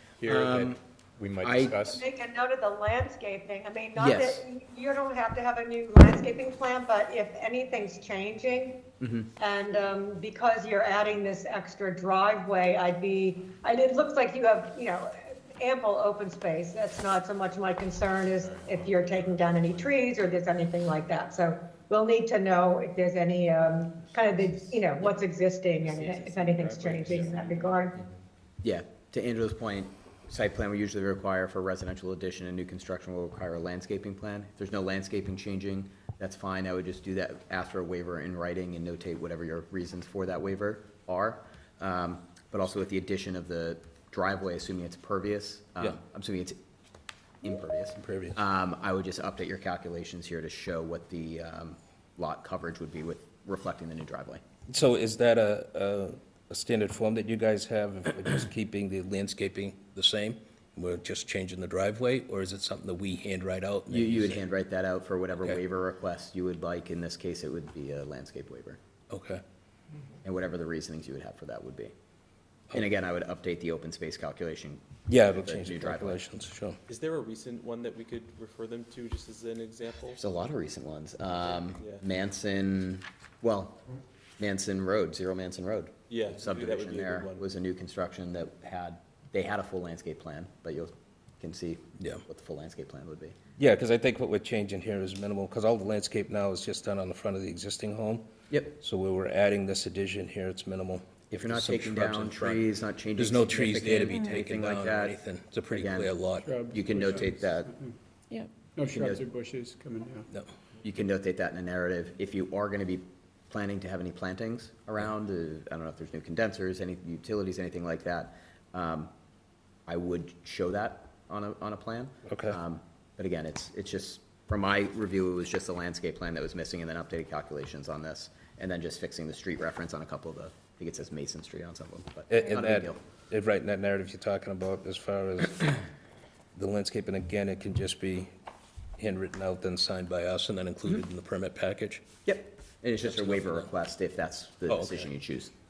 here that Um, we might I- discuss? Make a note of the landscaping. I mean, not Yes. that, you don't have to have a new landscaping plan, but if anything's changing, and um, because you're adding this extra driveway, I'd be, and it looks like you have, you know, ample open space. That's not so much my concern is if you're taking down any trees or there's anything like that. So we'll need to know if there's any, um, kind of the, you know, what's existing and if anything's changing in that regard. Yeah, to Angela's point, site plan we usually require for residential addition and new construction will require a landscaping plan. If there's no landscaping changing, that's fine, I would just do that, ask for a waiver in writing and notate whatever your reasons for that waiver are. Um, But also with the addition of the driveway, assuming it's pervious, um, Yeah. I'm assuming it's impervious. Impervious. Um, I would just update your calculations here to show what the um, lot coverage would be with, reflecting the new driveway. So is that a, a- a standard form that you guys have, if we're just keeping the landscaping the same? We're just changing the driveway, or is it something that we hand write out? and You, then you would say- handwrite that out for whatever Okay. waiver request you would like. In this case, it would be a landscape waiver, Okay, and whatever the reasonings you would have for that would be. And again, I would update the open space calculation. yeah, it'll with change the new driveway. calculations, sure. Is there a recent one that we could refer them to, just as an example? There's a lot of recent ones. Um, Yeah. Manson, well, Manson Road, Zero Manson Road. Yeah, maybe that would Subdivision be a good there one. was a new construction that had, they had a full landscape plan, but you can see Yeah. what the full landscape plan would be. Yeah, because I think what we're changing here is minimal, because all the landscape now is just done on the front of the existing home. Yep. So where we're adding this addition here, it's minimal. If you're not There's some taking shrubs in down front. trees, not changing There's no trees there to be significant, taken anything like down or that, anything. It's a pretty again, clear lot. You can notate that. Yep. No shrubs or bushes coming down. No. You can notate that in a narrative. If you are gonna be planning to have any plantings around, uh, I don't know if there's new condensers, any utilities, anything like that, um, I would show that on a, on a plan. Okay. Um, But again, it's, it's just, from my review, it was just the landscape plan that was missing and then updated calculations on this. And then just fixing the street reference on a couple of the, I think it says Mason Street on some of them, but And- And not a big that, deal. if right, in that narrative you're talking about, as far as the landscape, and again, it can just be handwritten out, then signed by us, and then Mm-hmm. included in the permit package? Yep, and it's just a waiver request if that's the Oh, okay. decision you choose.